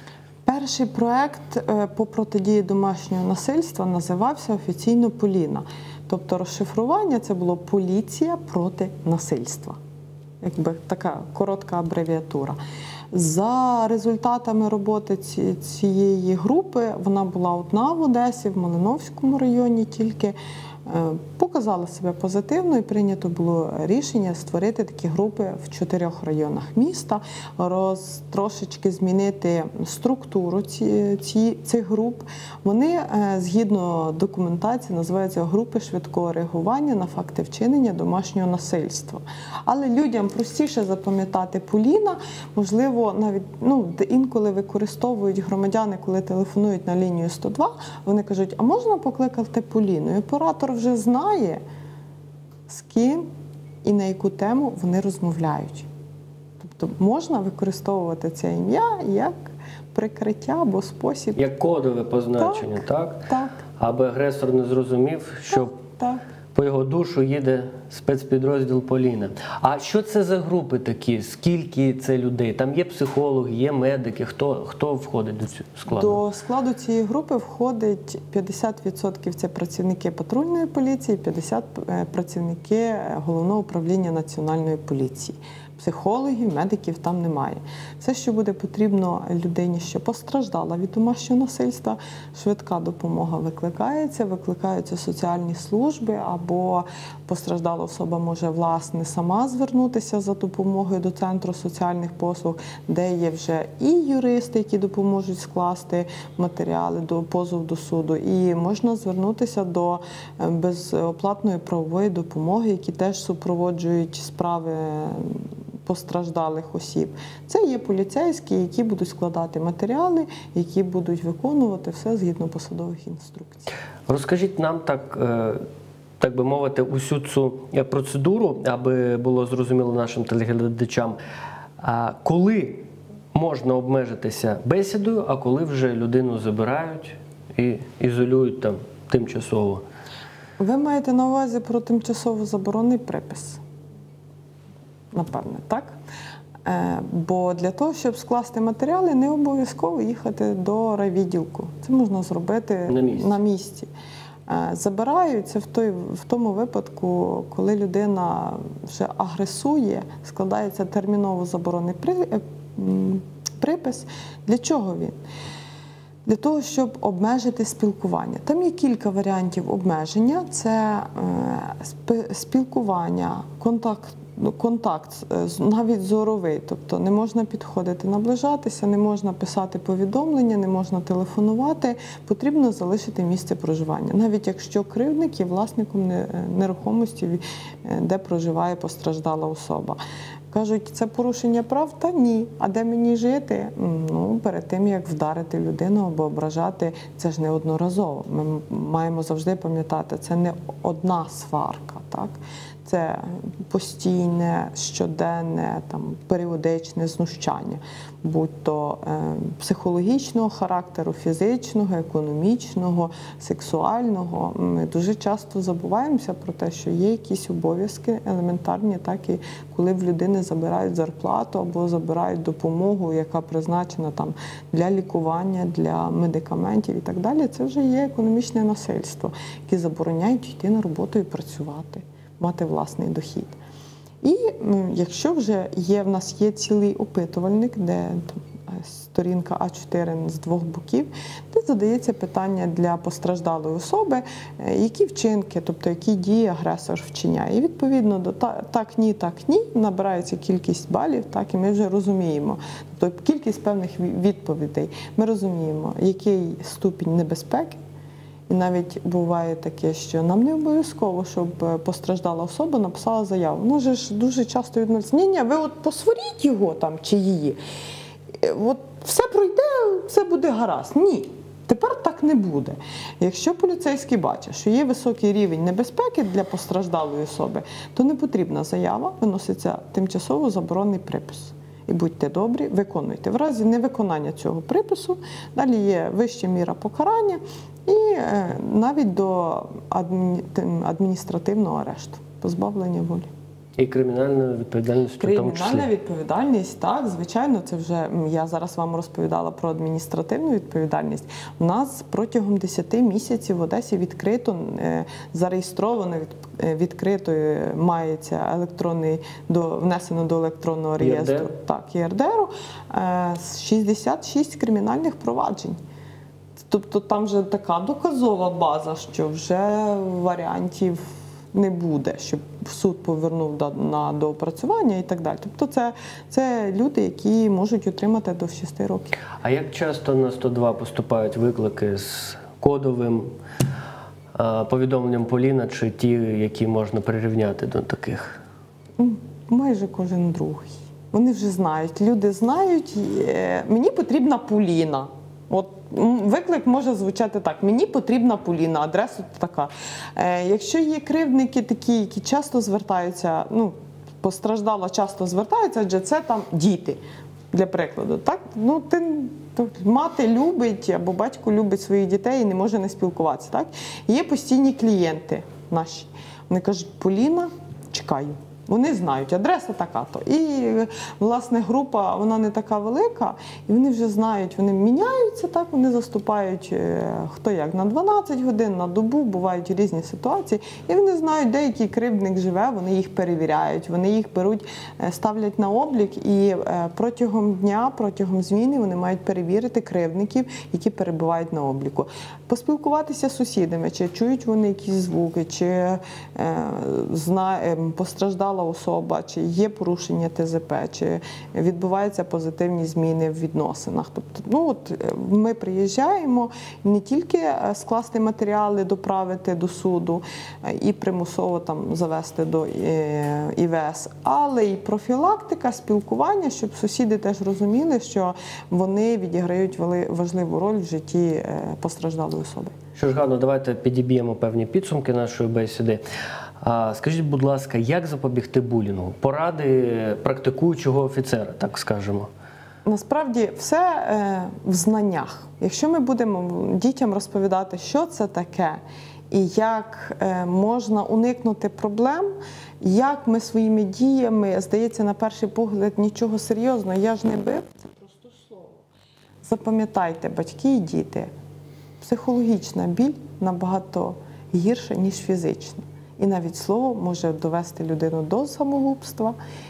Перший проект е, по протидії домашнього насильства називався офіційно Поліна. Тобто розшифрування це було поліція проти насильства. Якби така коротка абревіатура. За результатами роботи ці- цієї групи вона була одна в Одесі, в Малиновському районі тільки. Е, Показала себе позитивно і прийнято було рішення створити такі групи в чотирьох районах міста, роз, трошечки змінити структуру ці, ці, цих груп. Вони е, згідно документації називаються групи швидкого реагування на факти вчинення домашнього насильства. Але людям простіше запам'ятати Поліна, можливо, навіть ну, інколи використовують громадяни, коли телефонують на лінію 102, вони кажуть, а можна покликати Поліну? І оператор вже знає, з ким і на яку тему вони розмовляють. Тобто можна використовувати це ім'я як прикриття або спосіб. Як кодове позначення, так? Так, Аби агресор не зрозумів, що так. По його душу їде спецпідрозділ Поліна. А що це за групи такі? Скільки це людей? Там є психологи, є медики. Хто, хто входить до цього складу? До складу цієї групи входить 50% це працівники патрульної поліції, 50% працівники головного управління національної поліції. Психологів, медиків там немає. Все, що буде потрібно людині, що постраждала від домашнього насильства, швидка допомога викликається, викликаються соціальні служби, або постраждала особа може власне сама звернутися за допомогою до центру соціальних послуг, де є вже і юристи, які допоможуть скласти матеріали до позов до суду, і можна звернутися до е, безоплатної правової допомоги, які теж супроводжують справи постраждалих осіб. Це є поліцейські, які будуть складати матеріали, які будуть виконувати все згідно посадових інструкцій. Розкажіть нам так, е, так би мовити, усю цю е, процедуру, аби було зрозуміло нашим телеглядачам. Коли можна обмежитися бесідою, а коли вже людину забирають і ізолюють там тимчасово? Ви маєте на увазі про тимчасово заборонний припис? Напевне, так? Е, Бо для того, щоб скласти матеріали, не обов'язково їхати до райвідділку. Це можна зробити На місці. на місці. Е, Забирають це в, той, в тому випадку, коли людина вже агресує, складається терміново заборонний е, припис. Для чого він? Для того, щоб обмежити спілкування. Там є кілька варіантів обмеження: це спілкування, контакт. Контакт е, навіть зоровий, тобто не можна підходити, наближатися, не можна писати повідомлення, не можна телефонувати. Потрібно залишити місце проживання, навіть якщо кривдник є власником е, нерухомості, е, де проживає постраждала особа. Кажуть, це порушення прав? Та ні. А де мені жити? Ну, перед тим як вдарити людину або ображати, це ж не одноразово. Ми маємо завжди пам'ятати, це не одна сварка, так? Це постійне, щоденне, там, періодичне знущання, будь то е, психологічного характеру, фізичного, економічного, сексуального. Ми дуже часто забуваємося про те, що є якісь обов'язки елементарні, так і коли в людини забирають зарплату або забирають допомогу, яка призначена там для лікування, для медикаментів і так далі. Це вже є економічне насильство, яке забороняють йти на роботу і працювати, мати власний дохід. І м, якщо вже є в нас є цілий опитувальник, де там, е, сторінка А4 з двох боків, де задається питання для постраждалої особи, е, які вчинки, тобто які дії агресор вчиняє. І відповідно до та- так, ні, так, ні, набирається кількість балів, так і ми вже розуміємо. Тобто кількість певних відповідей. Ми розуміємо, який ступінь небезпеки. І навіть буває таке, що нам не обов'язково, щоб е, постраждала особа написала заяву. Ну же ж дуже часто відноситься, ні, ні, ви от посваріть його там чи її. Е, От все пройде, все буде гаразд. Ні. Тепер так не буде. Якщо поліцейський бачить, що є високий рівень небезпеки для постраждалої особи, то не потрібна заява, виноситься тимчасово заборонний припис. І будьте добрі, виконуйте. В разі невиконання цього припису далі є вища міра покарання і е, навіть до адміні- адміністративного арешту, позбавлення волі. І кримінальною відповідальністю в тому Кримінальна числі. відповідальність, так, звичайно, це вже я зараз вам розповідала про адміністративну відповідальність. У нас протягом 10 місяців в Одесі відкрито е, зареєстровано від, е, відкритою мається електронний до внесено до електронного реєстру ЄРДР? так, ЄРДРу е, 66 кримінальних проваджень. Тобто там вже така доказова база, що вже варіантів не буде, щоб суд повернув на доопрацювання і так далі. Тобто, це, це люди, які можуть отримати до 6 років. А як часто на 102 поступають виклики з кодовим е, повідомленням Поліна, чи ті, які можна прирівняти до таких? Майже кожен другий. Вони вже знають. Люди знають, е, мені потрібна Поліна. Виклик може звучати так: мені потрібна Поліна, адреса така. Е, якщо є кривдники такі, які часто звертаються, ну. постраждала часто звертається, адже це там діти. Для прикладу, так ну ти мати любить або батько любить своїх дітей і не може не спілкуватися. Так є постійні клієнти наші. Вони кажуть, Поліна, чекаю. Вони знають, адреса така-то. І власне група вона не така велика, і вони вже знають, вони міняються, так вони заступають е, хто як на 12 годин, на добу, бувають різні ситуації. І вони знають, де який кривдник живе, вони їх перевіряють, вони їх беруть, е, ставлять на облік, і е, протягом дня, протягом зміни вони мають перевірити кривдників, які перебувають на обліку. Поспілкуватися з сусідами, чи чують вони якісь звуки, чи е, зна, е, постраждала особа, чи є порушення ТЗП, чи відбуваються позитивні зміни в відносинах. Тобто, ну от е, ми приїжджаємо не тільки е, скласти матеріали, доправити до суду е, і примусово там завести до ІВС, але й профілактика, спілкування, щоб сусіди теж розуміли, що вони відіграють важливу роль в житті постраждалої особи. Що ж, Ганно, давайте підіб'ємо певні підсумки нашої бесіди. Скажіть, будь ласка, як запобігти булінгу? Поради практикуючого офіцера, так скажемо. Насправді все е, в знаннях. Якщо ми будемо дітям розповідати, що це таке, і як е, можна уникнути проблем, як ми своїми діями, здається, на перший погляд, нічого серйозного, я ж не бив, це просто слово. Запам'ятайте, батьки і діти, психологічна біль набагато гірша, ніж фізична. І навіть слово може довести людину до самогубства.